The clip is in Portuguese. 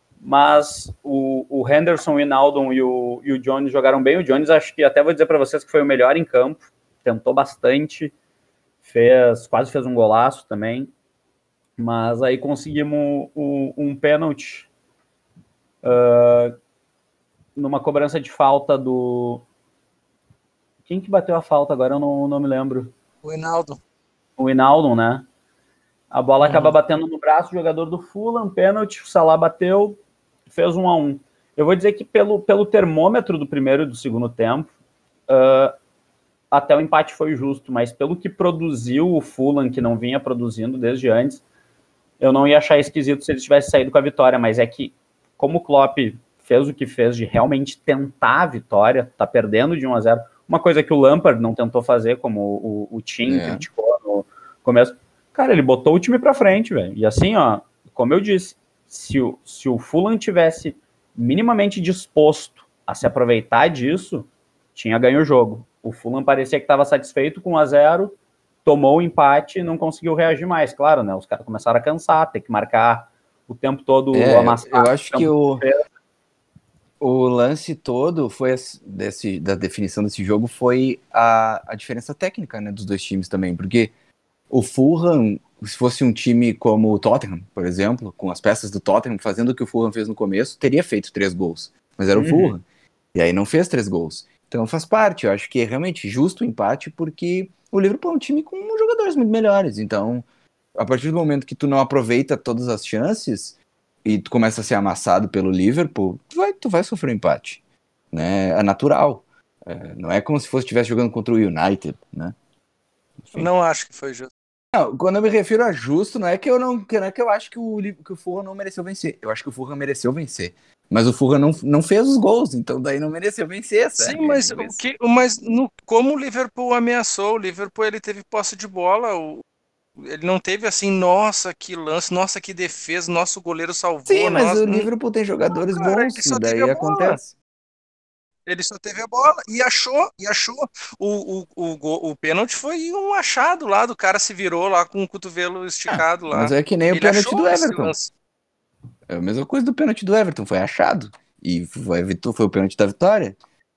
Mas o, o Henderson, o Inaldo e o, e o Jones jogaram bem. O Jones, acho que até vou dizer para vocês que foi o melhor em campo. Tentou bastante, fez quase fez um golaço também. Mas aí conseguimos um, um pênalti uh, numa cobrança de falta do. Quem que bateu a falta agora? Eu não, não me lembro. O Inaldo. O Inaldo, né? A bola uhum. acaba batendo no braço do jogador do Fulham, pênalti, o Salah bateu, fez um a um. Eu vou dizer que pelo, pelo termômetro do primeiro e do segundo tempo, uh, até o empate foi justo, mas pelo que produziu o Fulham, que não vinha produzindo desde antes, eu não ia achar esquisito se ele tivesse saído com a vitória, mas é que, como o Klopp fez o que fez de realmente tentar a vitória, tá perdendo de 1 a 0 uma coisa que o Lampard não tentou fazer, como o, o Tim é. criticou no começo. Cara, ele botou o time pra frente, velho. E assim, ó, como eu disse, se o, se o Fulham tivesse minimamente disposto a se aproveitar disso, tinha ganho o jogo. O Fulham parecia que estava satisfeito com 1 a 0 tomou o empate e não conseguiu reagir mais, claro, né? Os caras começaram a cansar, ter que marcar o tempo todo é, amassado. Eu acho que o, o lance todo foi desse, da definição desse jogo foi a, a diferença técnica né, dos dois times também, porque o Fulham, se fosse um time como o Tottenham, por exemplo, com as peças do Tottenham fazendo o que o Fulham fez no começo, teria feito três gols, mas era o uhum. Fulham, e aí não fez três gols. Então faz parte, eu acho que é realmente justo o empate, porque o Liverpool é um time com jogadores muito melhores. Então, a partir do momento que tu não aproveita todas as chances e tu começa a ser amassado pelo Liverpool, tu vai, tu vai sofrer um empate. Né? É natural. É, não é como se fosse estivesse jogando contra o United, né? Enfim. Não acho que foi justo. Não, quando eu me refiro a justo, não é que eu não, não é que eu acho que o, que o Fulham não mereceu vencer. Eu acho que o Fulham mereceu vencer. Mas o Fulham não, não fez os gols, então daí não mereceu vencer, sabe? Sim, mas, o que, mas no, como o Liverpool ameaçou, o Liverpool ele teve posse de bola, o, ele não teve assim, nossa, que lance, nossa, que defesa, nosso goleiro salvou. Sim, mas nossa, o Liverpool tem jogadores não, cara, bons, e daí acontece. Ele só teve a bola e achou, e achou. O, o, o, o pênalti foi um achado lá, do cara se virou lá com o cotovelo esticado ah, lá. Mas é que nem ele o pênalti do Everton. É a mesma coisa do pênalti do Everton, foi achado. E foi, foi o pênalti da vitória.